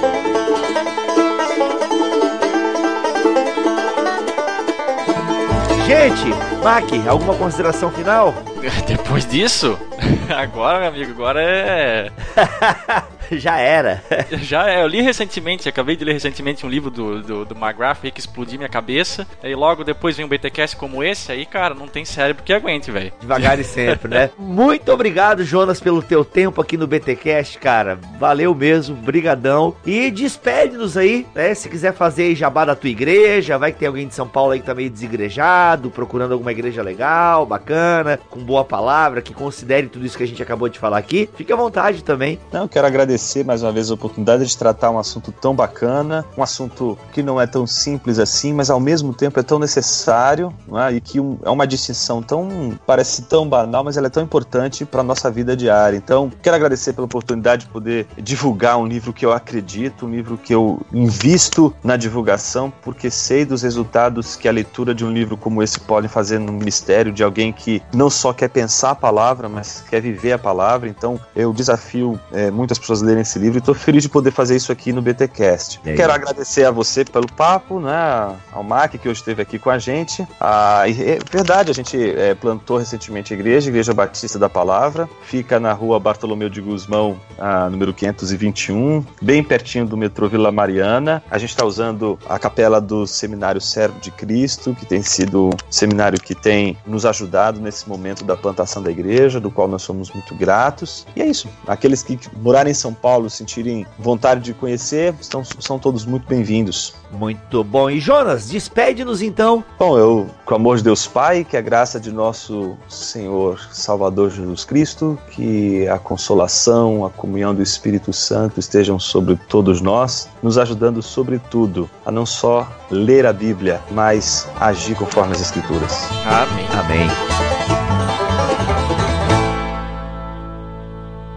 Gente, Mac, alguma consideração final? Depois disso, agora, meu amigo, agora é. Já era. Já é. Eu li recentemente, acabei de ler recentemente um livro do, do, do McGrath que explodiu minha cabeça. E logo depois vem um BTcast como esse, aí, cara, não tem cérebro que aguente, velho. Devagar e sempre, né? Muito obrigado, Jonas, pelo teu tempo aqui no BTcast, cara. Valeu mesmo, brigadão. E despede-nos aí, né? Se quiser fazer jabá da tua igreja, vai que tem alguém de São Paulo aí que tá meio desigrejado, procurando alguma igreja legal, bacana, com boa palavra, que considere tudo isso que a gente acabou de falar aqui. Fique à vontade também. Não, quero agradecer mais uma vez a oportunidade de tratar um assunto tão bacana, um assunto que não é tão simples assim, mas ao mesmo tempo é tão necessário, é? e que um, é uma distinção tão parece tão banal, mas ela é tão importante para nossa vida diária. Então, quero agradecer pela oportunidade de poder divulgar um livro que eu acredito, um livro que eu invisto na divulgação, porque sei dos resultados que a leitura de um livro como esse pode fazer no ministério de alguém que não só quer pensar a palavra, mas quer viver a palavra. Então, eu desafio é, muitas pessoas a lerem esse livro e estou feliz de poder fazer isso aqui no BTcast. É Quero agradecer a você pelo papo, né, ao Mac que hoje esteve aqui com a gente. Ah, é verdade, a gente é, plantou recentemente a igreja, Igreja Batista da Palavra, fica na rua Bartolomeu de Guzmão, ah, número 521, bem pertinho do metrô Vila Mariana. A gente está usando a capela do Seminário Servo de Cristo, que tem sido um seminário que tem nos ajudado nesse momento da plantação da igreja, do qual nós somos muito gratos. E é isso. Aqueles que morarem em São Paulo, sentirem vontade de conhecer, estão, são todos muito bem-vindos. Muito bom. E Jonas, despede-nos então. Bom, eu, com o amor de Deus Pai, que a graça de nosso Senhor Salvador Jesus Cristo, que a consolação, a comunhão do Espírito Santo estejam sobre todos nós, nos ajudando sobretudo a não só ler a Bíblia, mas agir conforme as Escrituras. Amém. Amém.